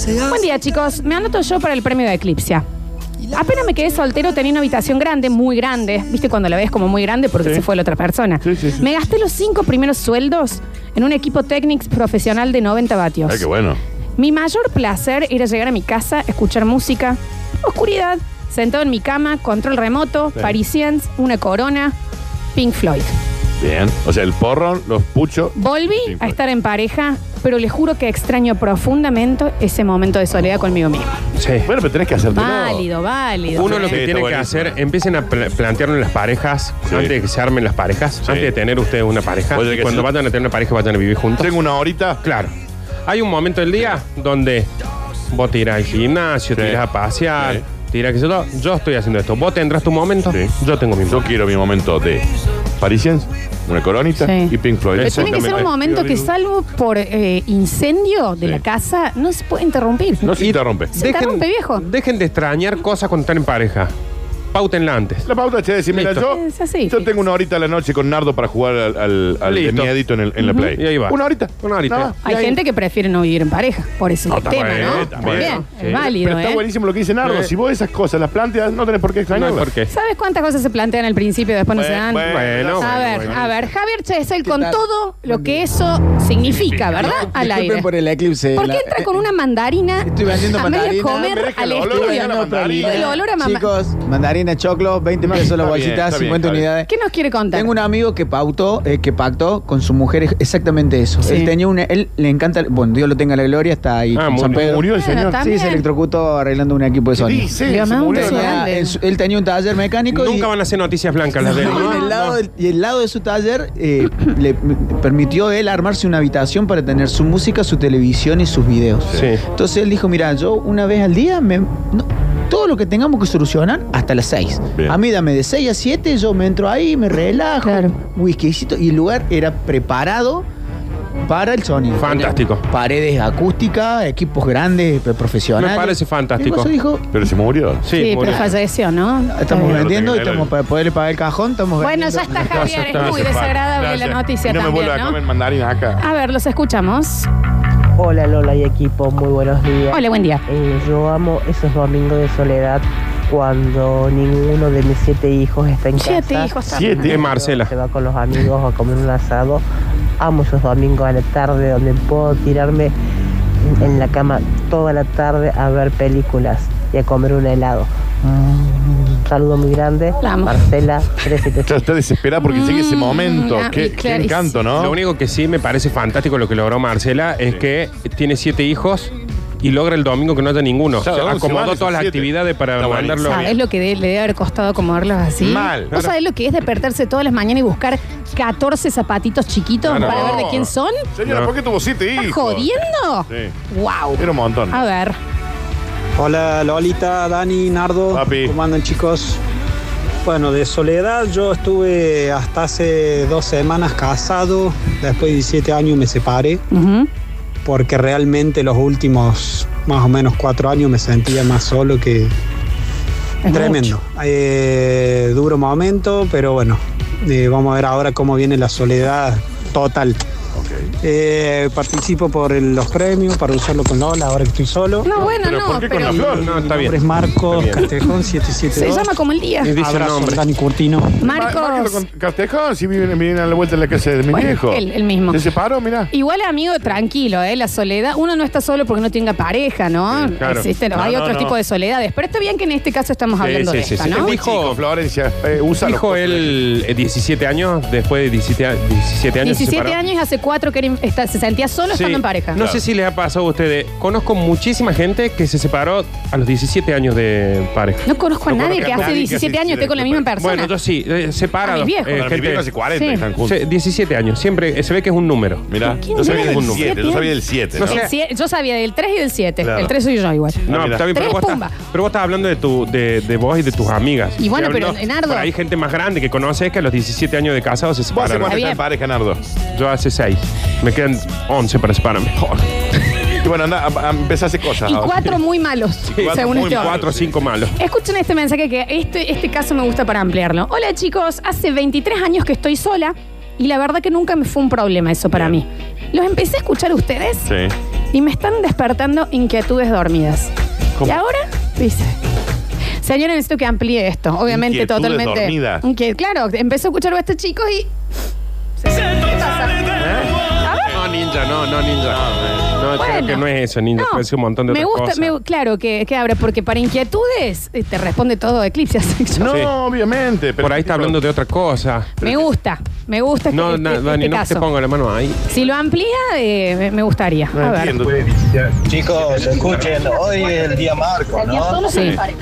Buen día, chicos. Me anoto yo para el premio de Eclipsia. Apenas me quedé soltero, tenía una habitación grande, muy grande. ¿Viste cuando la ves como muy grande porque Sí. se fue la otra persona? Sí, sí, sí. Me gasté los cinco primeros sueldos en un equipo Technics profesional de 90 vatios. Ay, qué bueno. Mi mayor placer era llegar a mi casa, escuchar música, oscuridad, sentado en mi cama, control remoto, Sí. Parisians, una corona, Pink Floyd. Bien. O sea, el porro, los puchos. Volví Pink a Floyd. estar en pareja, pero les juro que extraño profundamente ese momento de soledad conmigo mismo. Sí. Bueno, pero tenés que hacerte Válido, válido. Uno lo Sí, que está tiene que buenísimo. hacer, empiecen a pla- plantearlo en las parejas, Sí. antes de que se armen las parejas, antes de tener ustedes una pareja. Oye, y que cuando sí. vayan a tener una pareja, vayan a vivir juntos. Tengo una horita. Claro. Hay un momento del día donde vos te irás al gimnasio, te Sí. irás a pasear, Sí. te irás que yo, yo estoy haciendo esto. Vos tendrás tu momento, Sí. yo tengo mi Yo momento. quiero mi momento de Parisians, una coronita Sí. y Pink Floyd. Pero tiene que ser un Exactamente. momento que, salvo por eh, incendio de Sí. la casa, no se puede interrumpir. No se interrumpe. Se interrumpe, viejo. Dejen de extrañar cosas cuando están en pareja. Pautenla antes. La pauta, che, decir, mira, Listo. yo, Es así. yo tengo una horita a la noche con Nardo para jugar al, al, al Listo. miedito en, el- en la play. Y ahí va. Una horita. Una horita. Nada más. Hay Y ahí- gente que prefiere no vivir en pareja, por eso No, es el está tema, bien, ¿no? está Bien, bien. Sí. es válido, Pero está ¿eh? buenísimo lo que dice Nardo. Sí. Si vos esas cosas las planteas, no tenés por qué No hay extrañarlas. por qué. ¿Sabes cuántas cosas se plantean al principio y después no se dan? Bueno, a ver, bueno. a ver, Javier Chesel con todo lo que eso significa, ¿verdad? Al Disculpen aire. por el eclipse. ¿Por qué Este, La- entra con una mandarina Estoy vendiendo a medio mandarina. Me comer deja al el olor, me deja la estudio? mandarina. El olor a mamá. Chicos, mandarina, choclo, 20 pesos la está bien, bolsita, está bien, 50 está bien. unidades. ¿Qué nos quiere contar? Tengo un amigo que pautó, eh, que pactó con su mujer exactamente eso. Sí. Él tenía una, él le encanta, bueno, Dios lo tenga la gloria, está ahí. Ah, con San murió. Pedro. Murió el Bueno, señor. está Sí, se También. electrocutó arreglando un equipo de sonido. Dice, Le se amamos, murió. sí. Tenía- grande. en su- él tenía un taller mecánico Nunca y, van a ser noticias blancas las de él. y en el lado No. del- y el lado de su taller eh, le permitió él armarse una habitación para tener su música, su televisión y sus videos. Sí. Entonces él dijo, mira, yo una vez al día, me, no, todo lo que tengamos que solucionar hasta las 6. Bien. A mí dame de 6 a 7, yo me entro ahí, me relajo, Claro. whiskycito, y el lugar era preparado para el sonido. Fantástico. Paredes acústicas, equipos grandes, pe- profesionales. Me parece fantástico. Y el mozo dijo, Pero se murió. Sí, Sí, muy pero bien. falleció, ¿no? estamos Bien. vendiendo y Lo tengo que estamos leer. para poderle pagar el cajón, estamos Bueno, Eh, ya vendiendo. está Javier, es muy desagradable la noticia Y no me también, vuelva a ¿no? comer mandarinas acá. A ver, los escuchamos. Hola Lola y equipo, muy buenos días. Hola, buen día. Eh, yo amo esos domingos de soledad cuando ninguno de mis siete hijos está en casa. Siete hijos también. Siete. Es Marcela. Se va con los amigos a comer un asado. Amo esos domingos a la tarde donde puedo tirarme en la cama toda la tarde a ver películas y a comer un helado. Mm, Un saludo muy grande. La amo. Marcela, 13. Ya está desesperada porque sigue ese Mm, momento. ah, qué, y qué claro, y encanto, sí. ¿no? Lo único que sí me parece fantástico lo que logró Marcela es Sí. que tiene siete hijos y logra el domingo que no haya ninguno. Claro, O sea, ¿dónde se van acomodó esos todas las siete? actividades para Está buenísimo. mandarlo. ¿Sabes Ah, lo que de- le debe haber costado acomodarlos así? Mal. ¿Vos sabés lo que es despertarse todas las mañanas y buscar 14 zapatitos chiquitos Claro. para ver de No. quién son? Señora, No. ¿por qué tuvo siete hijos? ¿Estás jodiendo? Sí. ¡Wow! Era un montón. A ver, Hola Lolita, Dani, Nardo. Papi. ¿Cómo andan chicos? Bueno, de soledad yo estuve hasta hace dos semanas casado, después de 17 años me separé, ujú, porque realmente los últimos más o menos cuatro años me sentía más solo que... Es Tremendo. Eh, duro momento, pero bueno, eh, vamos a ver ahora cómo viene la soledad total. Eh, participo por el- los premios, para usarlo con Lola, ahora que estoy solo. no, bueno, pero no, ¿por qué con pero la flor? No, Mi está nombre bien. es Marcos Castejón se 772. llama como el día. dice el Abrazo, nombre. Dani Curtino. Marcos. Castejón, si viven, viven a la vuelta de la casa de mi Bueno, viejo. él- él mismo. Se separó, mirá. Igual, amigo, tranquilo, ¿eh? La soledad. Uno no está solo porque no tenga pareja, ¿no? Sí, claro. Existen- No, hay no, otros no. tipos de soledades. Pero está bien que en este caso estamos hablando sí, de sí, esta, sí. ¿no? Dijo- Chico, Florencia, eh, usa los Dijo cosas. él eh, 17 años, después de 17, a- 17 años. se 17 separó. años y hace 4 que era in- está- se sentía solo Sí. estando en pareja. No sé si les ha pasado a ustedes. Conozco muchísima gente que se separó a los 17 años de pareja. No conozco a No nadie conozco que a hace nadie que 17 hace años esté con la misma persona. Bueno, yo sí, eh, separado. A Ah, mis viejos. eh, Bueno, mi gente- viejo hace 40 Sí. están juntos. se- 17 años. Siempre eh, se ve que es un número. Mirá, ¿Quién yo sabía era del el 7, siete? yo sabía del 7. No ¿no? sé. El siete- yo sabía del 3 y del 7. Claro. El 3 soy yo igual. No, Ah, mira. está bien, pero Tres vos, estás, pumba. pero vos estás hablando de, tu, de, de vos y de tus amigas. Y bueno, Estoy pero, hablando- Nardo- pero hay gente más grande que conoces que a los 17 años de casado se ¿Vos hace separaron. cuánto estás Está bien. en pareja, Nardo? Yo hace 6. Me quedan 11 para separarme. Y bueno, anda, a- a- empezá a hacer cosas. Y ahora. cuatro muy malos, cuatro según muy este hombre. malos. 4 o 5 malos. Escuchen este mensaje que este, este caso me gusta para ampliarlo. Hola chicos, hace 23 años que estoy sola y la verdad que nunca me fue un problema eso para mí. Los empecé a escuchar ustedes Sí. y me están despertando inquietudes dormidas. ¿Cómo? Y ahora, dice. Señora, necesito que amplíe esto. Obviamente, Inquietudes totalmente. dormidas. Inquiet- claro, empezó a escuchar a estos chicos y. ¿Qué pasa? A ver. No, ninja, no, no, ninja. No, creo Bueno. que no es eso, ninja. No, Puede ser un montón de me otras gusta, cosas. me- claro que, que abra, porque para inquietudes eh, te responde todo Eclipse. así que yo- No, Sí. obviamente. pero- Por ahí está hablando de otra cosa. Me gusta, me gusta este, No, este- no, este Dani, no caso. te pongo la mano ahí. Si lo amplía, eh, me- me gustaría. No a ver. entiendo. Chicos, escuchen, hoy es el día marco, ¿no? Sí.